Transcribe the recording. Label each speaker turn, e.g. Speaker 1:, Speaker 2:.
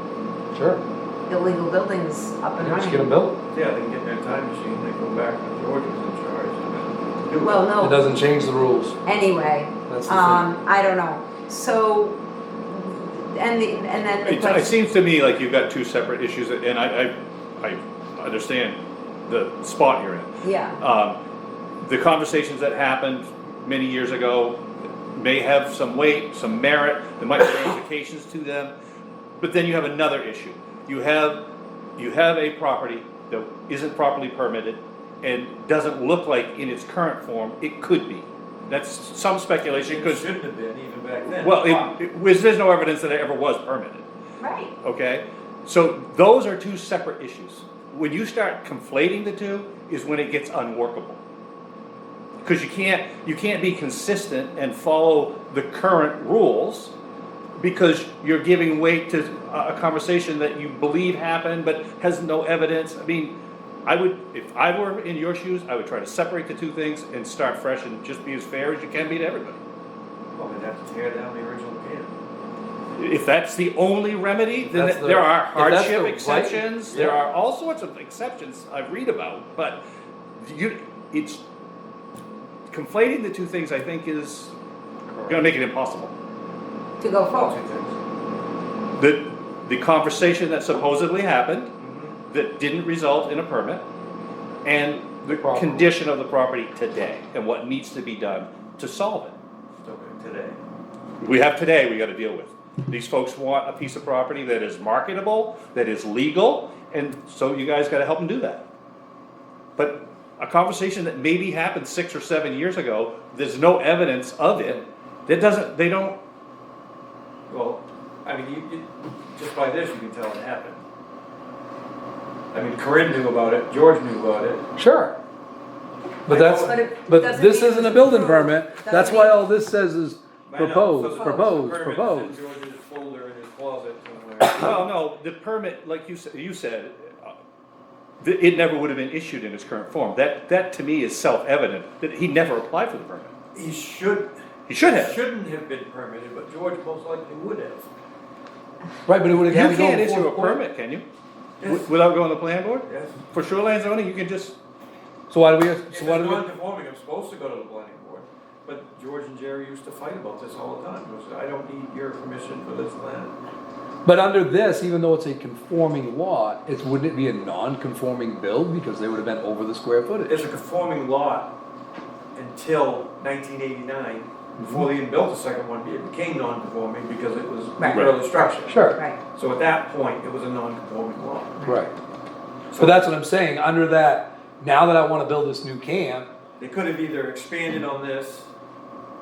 Speaker 1: Sure,
Speaker 2: illegal buildings up and
Speaker 1: Yeah, just get them
Speaker 2: running.
Speaker 1: built.
Speaker 3: Yeah, they can get their time machine, they go back to George who's in charge and then do it.
Speaker 2: Well,
Speaker 1: It
Speaker 2: no,
Speaker 1: doesn't change the rules.
Speaker 2: anyway,
Speaker 1: That's the
Speaker 2: um, I don't know, so, and the, and then the
Speaker 4: It, it
Speaker 2: question.
Speaker 4: seems to me like you've got two separate issues, and I, I, I understand the spot you're in.
Speaker 2: Yeah,
Speaker 4: Um, the conversations that happened many years ago may have some weight, some merit, there might be ramifications to them, but then you have another issue. You have, you have a property that isn't properly permitted and doesn't look like in its current form, it could be. That's some speculation,
Speaker 3: It
Speaker 4: because,
Speaker 3: shouldn't have been even back then.
Speaker 4: well, it, it, was- there's no evidence that it ever was permitted
Speaker 2: right,
Speaker 4: okay? So those are two separate issues. When you start conflating the two is when it gets unworkable. Because you can't, you can't be consistent and follow the current rules because you're giving weight to a a conversation that you believe happened but has no evidence. I mean, I would, if I were in your shoes, I would try to separate the two things and start fresh and just be as fair as you can be to everybody.
Speaker 3: Well, we'd have to tear down the original can.
Speaker 4: If that's the only remedy, then
Speaker 1: That's the-
Speaker 4: there are
Speaker 1: if that's the
Speaker 4: hardship
Speaker 1: right-
Speaker 4: exceptions, there
Speaker 1: yeah.
Speaker 4: are all sorts of exceptions I read about, but you, it's conflating the two things I think is gonna make it impossible.
Speaker 2: to go
Speaker 3: Well,
Speaker 2: forward,
Speaker 3: two things.
Speaker 4: The, the conversation that supposedly happened,
Speaker 3: mm-hmm,
Speaker 4: that didn't result in a permit, and the
Speaker 1: Problem.
Speaker 4: condition of the property today, and what needs to be done to solve it.
Speaker 3: Still good today.
Speaker 4: we have today we gotta deal with. These folks want a piece of property that is marketable, that is legal, and so you guys gotta help them do that. But a conversation that maybe happened six or seven years ago, there's no evidence of it, that doesn't, they don't,
Speaker 3: Well, I mean, you, you, just by this, you can tell it happened. I mean, Corinne knew about it, George knew about it.
Speaker 1: thing. Sure. But
Speaker 2: But
Speaker 1: that's,
Speaker 2: it
Speaker 1: but
Speaker 2: doesn't
Speaker 1: this
Speaker 2: mean
Speaker 1: isn't a
Speaker 2: it's
Speaker 1: building
Speaker 2: approved.
Speaker 1: permit,
Speaker 2: Doesn't
Speaker 1: that's why
Speaker 2: mean-
Speaker 1: all this says is
Speaker 3: I
Speaker 4: uh,
Speaker 3: know, so
Speaker 1: proposed,
Speaker 3: the-
Speaker 1: proposed,
Speaker 3: the permit's
Speaker 1: proposed.
Speaker 3: in George's folder in his closet somewhere.
Speaker 4: well, no, the permit, like you, sa- you said, uh, th- it never would have been issued in its current form. That, that to me is self-evident, that he never applied for the permit.
Speaker 3: He should.
Speaker 4: He should have.
Speaker 3: Shouldn't have been permitted, but George most likely would have.
Speaker 1: Right, but it would
Speaker 4: You
Speaker 1: have had to go
Speaker 4: can't
Speaker 1: before
Speaker 4: issue
Speaker 1: the
Speaker 4: a
Speaker 1: court.
Speaker 4: permit, can you?
Speaker 3: Yes.
Speaker 4: W- Without going to the planning board?
Speaker 3: Yes.
Speaker 4: For shoreline zoning, you can just,
Speaker 1: So why do we,
Speaker 3: If it's
Speaker 1: so why do we,
Speaker 3: non-conforming, I'm supposed to go to the planning board, but George and Jerry used to fight about this all the time, because I don't need your permission for this land.
Speaker 1: but under this, even though it's a conforming lot, it's, wouldn't it be a non-conforming build because they would have been over the square footage?
Speaker 3: It's a conforming lot until nineteen eighty-nine, before they even built the second one, it became non-conforming because it was
Speaker 2: Right.
Speaker 3: regular structure.
Speaker 1: Sure,
Speaker 2: right,
Speaker 3: So at that point, it was a non-conforming lot.
Speaker 1: right.
Speaker 3: So
Speaker 1: But that's what I'm saying, under that, now that I wanna build this new camp,
Speaker 3: They could have either expanded on this